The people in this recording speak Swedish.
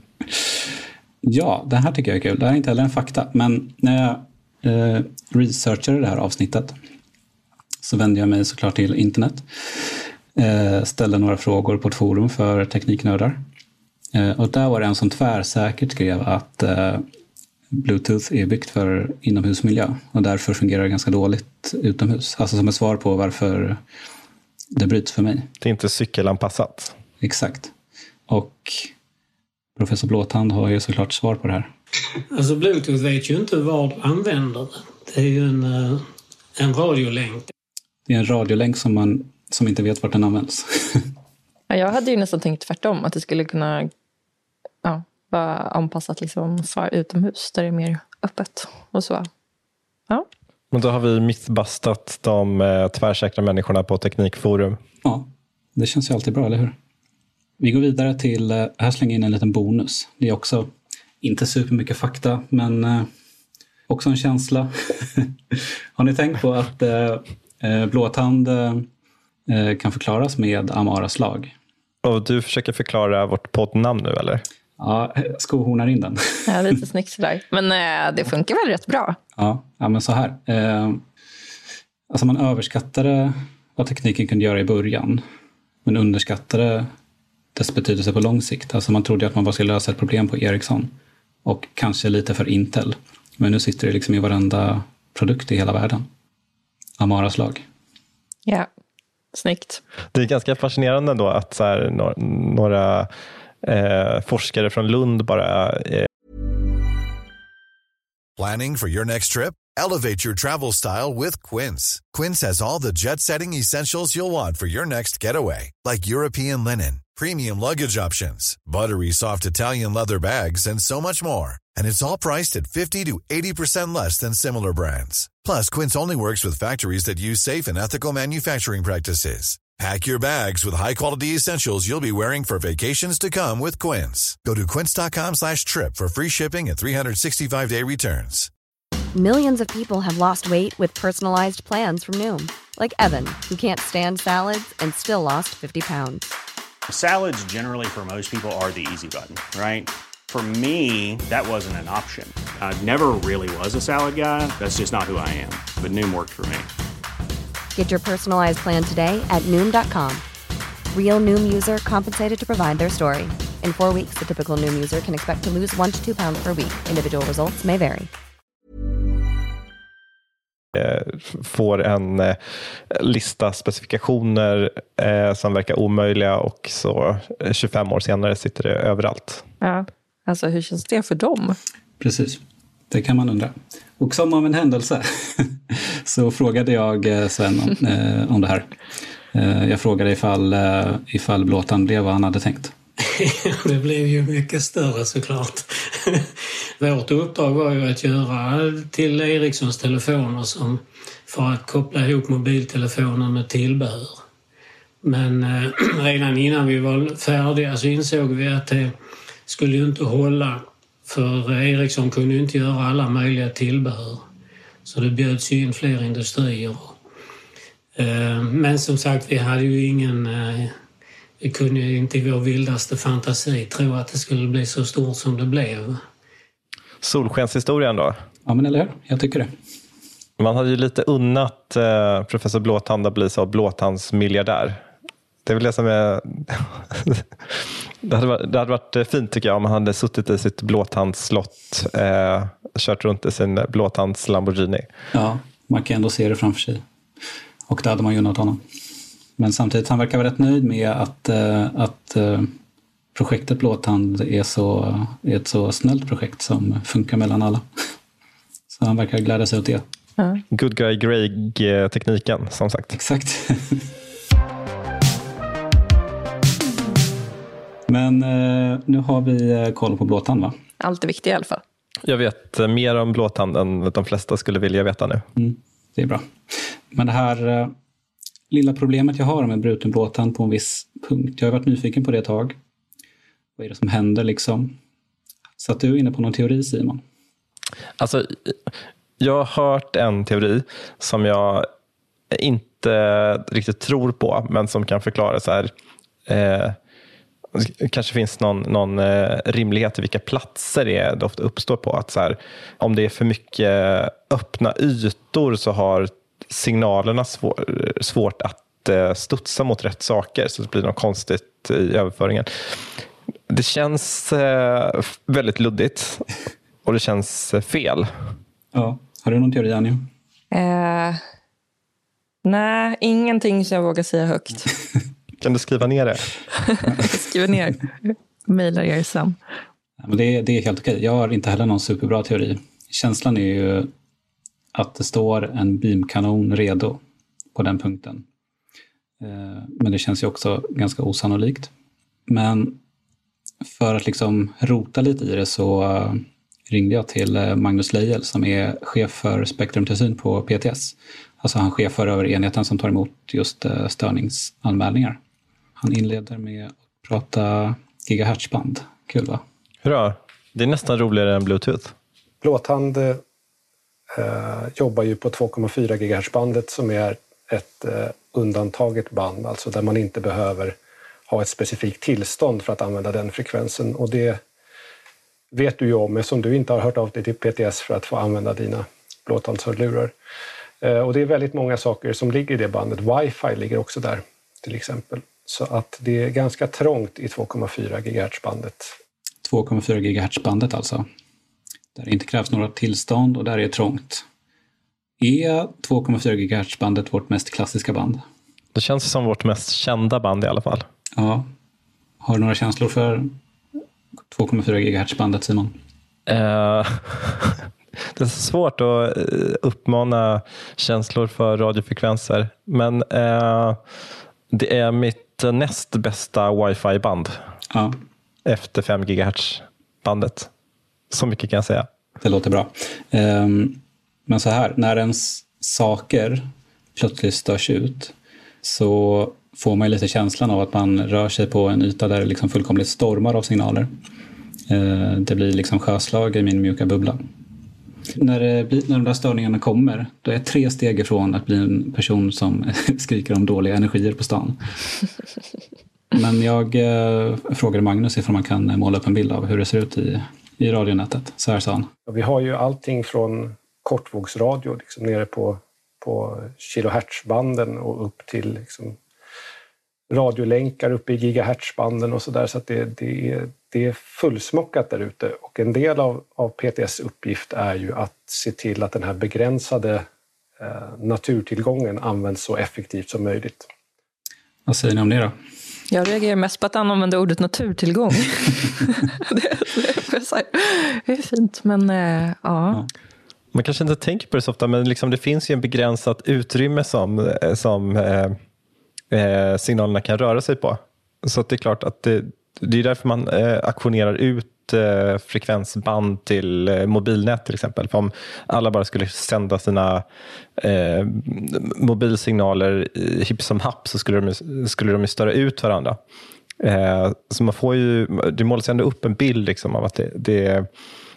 Ja, det här tycker jag är kul. Det här är inte heller en fakta, men när jag eh, researchade det här avsnittet så vände jag mig såklart till internet. Eh, ställde några frågor på ett forum för tekniknördar. Eh, och där var det en som tvärsäkert skrev att eh, Bluetooth är byggt för inomhusmiljö och därför fungerar det ganska dåligt utomhus. Alltså som ett svar på varför det bryts för mig. Det är inte cykelanpassat. Exakt. Och Professor Blåtand har ju såklart svar på det här. Alltså Bluetooth vet ju inte var du använder det. Det är ju en, eh, en radiolänk. Det är en radiolänk som man som inte vet vart den används. ja, jag hade ju nästan tänkt tvärtom, att det skulle kunna ja, vara anpassat liksom för utomhus där det är mer öppet. Och så. Ja. Men då har vi mythbustat de eh, tvärsäkra människorna på Teknikforum. Ja, det känns ju alltid bra, eller hur? Vi går vidare till, eh, här slänger jag in en liten bonus. Det är också inte supermycket fakta, men eh, också en känsla. Har ni tänkt på att eh blåtand eh, kan förklaras med Amaras lag? Och du försöker förklara vårt poddnamn nu eller? Ja, skohornar in den. ja, lite snyggt sådär. Men eh, det funkar väl rätt bra? Ja, ja men så här. Eh, alltså man överskattade vad tekniken kunde göra i början, men underskattade dess betydelse på lång sikt. Alltså man trodde att man bara skulle lösa ett problem på Ericsson och kanske lite för Intel. Men nu sitter det liksom i varenda produkt i hela världen. Amaras lag. Ja, snyggt. Det är ganska fascinerande då att så här, några eh, forskare från Lund bara... Eh... Planning for your next trip? Elevate your travel style with Quince. Quince has all the jet setting essentials you'll want for your next getaway. Like European linen premium luggage options, buttery soft Italian leather bags, and so much more. And it's all priced at 50 to 80% less than similar brands. Plus, Quince only works with factories that use safe and ethical manufacturing practices. Pack your bags with high-quality essentials you'll be wearing for vacations to come with Quince. Go to quince.com slash trip for free shipping and 365-day returns. Millions of people have lost weight with personalized plans from Noom, like Evan, who can't stand salads and still lost 50 pounds. Salads, generally, for most people, are the easy button, right? For me, that wasn't an option. I never really was a salad guy. That's just not who I am. But Noom worked for me. Get your personalized plan today at Noom.com. Real Noom user compensated to provide their story. In four weeks, the typical Noom user can expect to lose one to two pounds per week. Individual results may vary. Eh, får en eh, lista specifikationer eh, som verkar omöjliga och så eh, 25 år senare sitter det överallt. Ja. Alltså hur känns det för dem? Precis, det kan man undra. Och som av en händelse så frågade jag eh, Sven om, eh, om det här. Eh, jag frågade ifall, eh, ifall blåtan blev vad han hade tänkt. det blev ju mycket större såklart. Vårt uppdrag var ju att göra till Ericssons telefoner som för att koppla ihop mobiltelefonen med tillbehör. Men eh, redan innan vi var färdiga så insåg vi att det skulle ju inte hålla för Ericsson kunde ju inte göra alla möjliga tillbehör. Så det bjöds ju in fler industrier. Eh, Men som sagt, vi hade ju ingen... eh, Vi kunde ju inte i vår vildaste fantasi tro att det skulle bli så stort som det blev. Solskenshistorien då? Ja, men eller hur? Jag tycker det. Man hade ju lite unnat eh, professor Blåtand att bli så blåtandsmiljardär. Det är väl det som är... det, hade varit, det hade varit fint tycker jag om han hade suttit i sitt blåtandsslott, eh, kört runt i sin blåtands Lamborghini. Ja, man kan ändå se det framför sig. Och det hade man ju unnat honom. Men samtidigt, han verkar vara rätt nöjd med att, eh, att eh, projektet Blåtand är, så, är ett så snällt projekt som funkar mellan alla. Så han verkar glädja sig åt det. Good guy Greg-tekniken som sagt. Exakt. Men eh, nu har vi eh, koll på Blåtand va? Allt är viktigt i alla fall. Jag vet eh, mer om Blåtand än de flesta skulle vilja veta nu. Mm, det är bra. Men det här eh, lilla problemet jag har med bruten blåtand på en viss punkt. Jag har varit nyfiken på det ett tag. Vad är det som händer liksom? Satt du inne på någon teori Simon? Alltså, jag har hört en teori som jag inte riktigt tror på, men som kan förklara så här. Eh, kanske finns någon, någon eh, rimlighet i vilka platser det, är det ofta uppstår på. Att så här, om det är för mycket öppna ytor så har signalerna svår, svårt att eh, studsa mot rätt saker, så det blir något konstigt i överföringen. Det känns eh, väldigt luddigt och det känns eh, fel. Ja. Har du någon teori Anjo? Eh, nej, ingenting som jag vågar säga högt. Kan du skriva ner det? Jag skriver ner. Mailar er sen. Men det, är- det är helt okej. Jag har inte heller någon superbra teori. Känslan är ju att det står en beamkanon redo på den punkten. Eh, Men det känns ju också ganska osannolikt. Men för att liksom rota lite i det så eh, ringde jag till eh, Magnus Leijel som är chef för spektrumtillsyn på PTS. Alltså han chefar över enheten som tar emot just störningsanmälningar. Han inleder med att prata gigahertzband. Kul va? Hurra. Det är nästan roligare än bluetooth. Blåtand eh, jobbar ju på 2,4 GHz-bandet som är ett eh, undantaget band, alltså där man inte behöver ha ett specifikt tillstånd för att använda den frekvensen. Och det vet du ju om eftersom du inte har hört av dig till PTS för att få använda dina blåtandshörlurar. Eh, och det är väldigt många saker som ligger i det bandet. Wifi ligger också där till exempel. Så att det är ganska trångt i 2,4 GHz-bandet. 2,4 GHz-bandet alltså. Där det inte krävs några tillstånd och där är det trångt. Är 2,4 GHz-bandet vårt mest klassiska band? Det känns som vårt mest kända band i alla fall. Ja. Har du några känslor för 2,4 GHz-bandet Simon? Eh, det är så svårt att eh, uppmana känslor för radiofrekvenser. Men eh, det är mitt näst bästa wifi-band Ja, efter 5 GHz-bandet. Så mycket kan jag säga. det låter bra. Ehm, Men så här, när ens saker plötsligt störs ut så får man lite känslan av att man rör sig på en yta där det liksom fullkomligt stormar av signaler. Eh, det blir liksom sjöslag i min mjuka bubbla. När, det blir, när de där störningarna kommer, då är jag tre steg ifrån att bli en person som skriker om dåliga energier på stan. Men jag eh, frågade Magnus ifall man kan måla upp en bild av hur det ser ut i, i radionätet. Så här sa han. Vi har ju allting från kortvågsradio liksom nere på, på kilohertzbanden och upp till liksom radiolänkar uppe i gigahertzbanden och så där. Så att det, det, är, det är fullsmockat där ute. Och en del av, av PTS uppgift är ju att se till att den här begränsade eh, naturtillgången används så effektivt som möjligt. Vad säger ni om det då? Jag reagerar mest på att han använder ordet naturtillgång. det, det, det, är fint, men äh, ja. Man kanske inte tänker på det så ofta, men liksom det finns ju en begränsat utrymme som, som eh, eh, signalerna kan röra sig på. Så det är klart att det, det är därför man eh, auktionerar ut eh, frekvensband till eh, mobilnät till exempel. För om alla bara skulle sända sina eh, mobilsignaler hipp som happ så skulle de, skulle de störa ut varandra. Eh, så man får ju, det målas ändå upp en bild liksom av att det, det